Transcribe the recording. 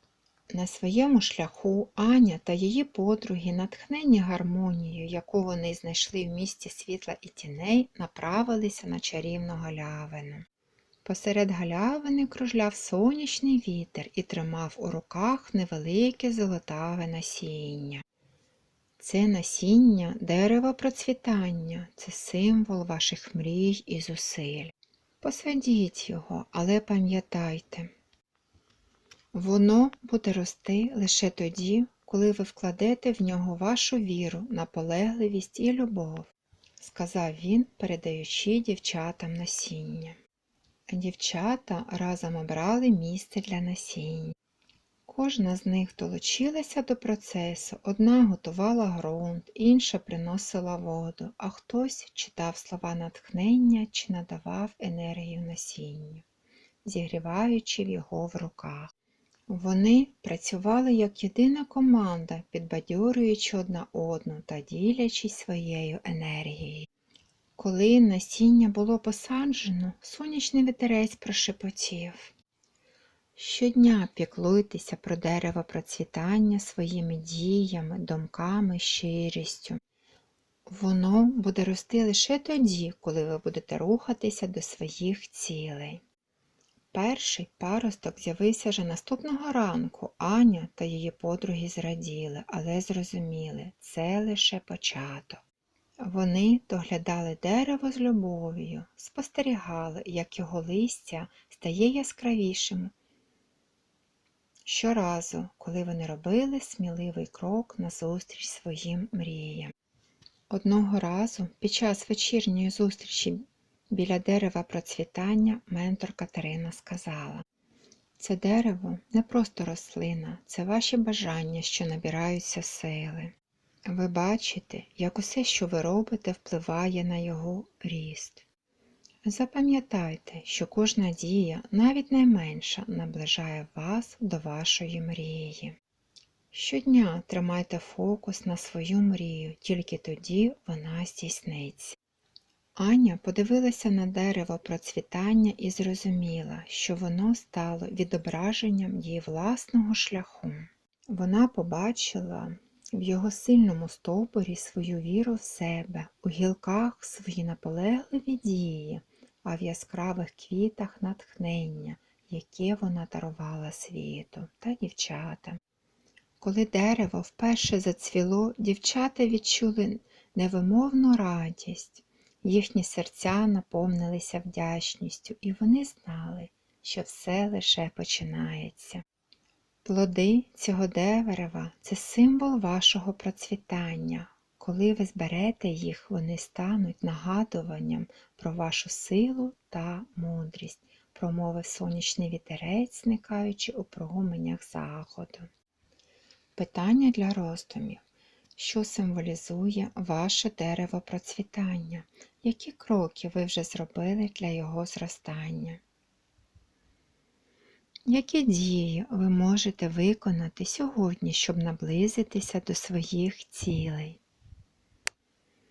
На своєму шляху Аня та її подруги, натхнені гармонією, яку вони знайшли в місті світла і тіней, направилися на чарівну галявину. Посеред галявини кружляв сонячний вітер і тримав у руках невелике золотаве насіння. Це насіння дерево процвітання, це символ ваших мрій і зусиль. Посадіть його, але пам'ятайте, воно буде рости лише тоді, коли ви вкладете в нього вашу віру, наполегливість і любов, сказав він, передаючи дівчатам насіння. Дівчата разом обрали місце для насіння. Кожна з них долучилася до процесу, одна готувала ґрунт, інша приносила воду, а хтось читав слова натхнення чи надавав енергію насінню, зігріваючи його в руках. Вони працювали як єдина команда, підбадьорюючи одна одну та ділячись своєю енергією. Коли насіння було посаджено, сонячний вітерець прошепотів. Щодня піклуйтеся про дерево процвітання своїми діями, думками, щирістю. Воно буде рости лише тоді, коли ви будете рухатися до своїх цілей. Перший паросток з'явився вже наступного ранку. Аня та її подруги зраділи, але зрозуміли, це лише початок. Вони доглядали дерево з любов'ю, спостерігали, як його листя стає яскравішим. Щоразу, коли вони робили сміливий крок назустріч своїм мріям. Одного разу, під час вечірньої зустрічі біля дерева процвітання, ментор Катерина сказала: Це дерево не просто рослина, це ваші бажання, що набираються сили. Ви бачите, як усе, що ви робите, впливає на його ріст. Запам'ятайте, що кожна дія, навіть найменша, наближає вас до вашої мрії. Щодня тримайте фокус на свою мрію, тільки тоді вона здійсниться. Аня подивилася на дерево процвітання і зрозуміла, що воно стало відображенням її власного шляху. Вона побачила в його сильному стовбурі свою віру в себе, у гілках свої наполегливі дії, а в яскравих квітах натхнення, яке вона дарувала світу та дівчатам. Коли дерево вперше зацвіло, дівчата відчули невимовну радість, їхні серця наповнилися вдячністю, і вони знали, що все лише починається. Плоди цього дерева це символ вашого процвітання. Коли ви зберете їх, вони стануть нагадуванням про вашу силу та мудрість, промовив сонячний вітерець, зникаючи у променях заходу. Питання для роздумів. Що символізує ваше дерево процвітання? Які кроки ви вже зробили для його зростання? Які дії ви можете виконати сьогодні, щоб наблизитися до своїх цілей?